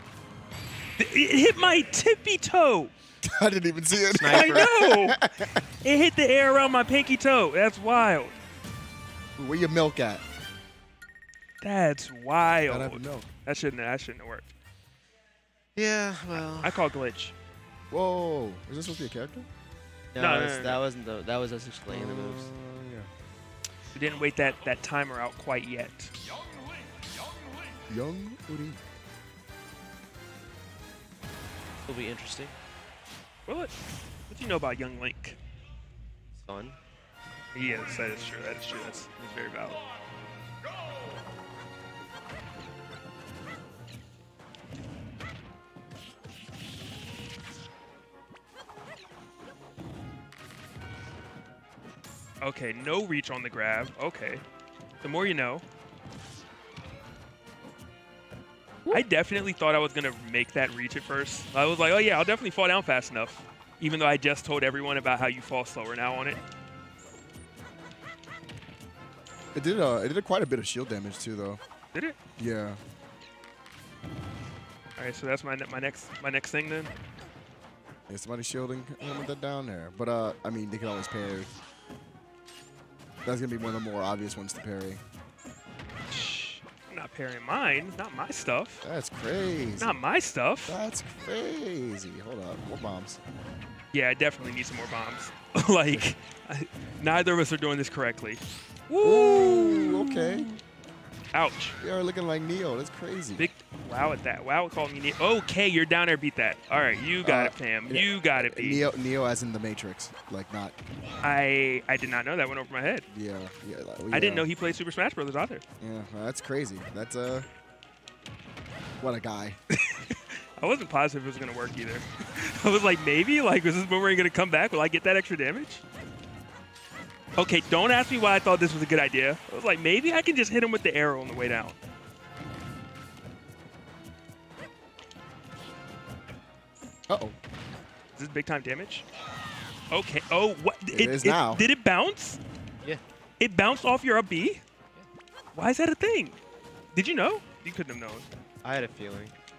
It hit my tippy toe. I didn't even see it. I know. it hit the air around my pinky toe. That's wild. Where your milk at? That's Gotta have wild. the milk. That shouldn't. That shouldn't have worked. Yeah, well. I call glitch. Whoa. Is this supposed to be a character? no, no, no, no, that no. wasn't the. That was us explaining the moves. We didn't wait that that timer out quite yet. Young Uri. It'll be interesting. Well, what? What do you know about Young Link? Fun. Yes, that is true. That is true. That's, that's very valid. Okay, no reach on the grab. Okay. The more you know. I definitely thought I was going to make that reach at first. I was like, oh yeah, I'll definitely fall down fast enough. Even though I just told everyone about how you fall slower now on it. It did. Uh, it did quite a bit of shield damage too, though. Did it? Yeah. All right, so that's my ne- my next my next thing then. Yeah, somebody shielding him with that down there. But uh, I mean, they can always parry. That's gonna be one of the more obvious ones to parry. I'm not parrying mine. Not my stuff. That's crazy. Not my stuff. That's crazy. Hold up. More bombs. Yeah, I definitely need some more bombs. like, I, neither of us are doing this correctly. Ooh, okay. Ouch. We are looking like Neo. That's crazy. Big wow at that. Wow, called me. Ne- okay, you're down there. Beat that. All right, you got Uh, it, Pam. yeah, You got it. Neo, Neo as in the Matrix. Like not. I I did not know that went over my head. Yeah. Yeah. I didn't know he played Super Smash Brothers either. Yeah. That's crazy. That's uh. What a guy. I wasn't positive it was gonna work either. I was like, maybe. Like, is this boomerang gonna come back? Will I get that extra damage? Okay, don't ask me why I thought this was a good idea. I was like, maybe I can just hit him with the arrow on the way down. Uh-oh. Is this big time damage? Okay. Oh, what? It is now. Did it bounce? Yeah. It bounced off your up B? Why is that a thing? Did you know? You couldn't have known. I had a feeling.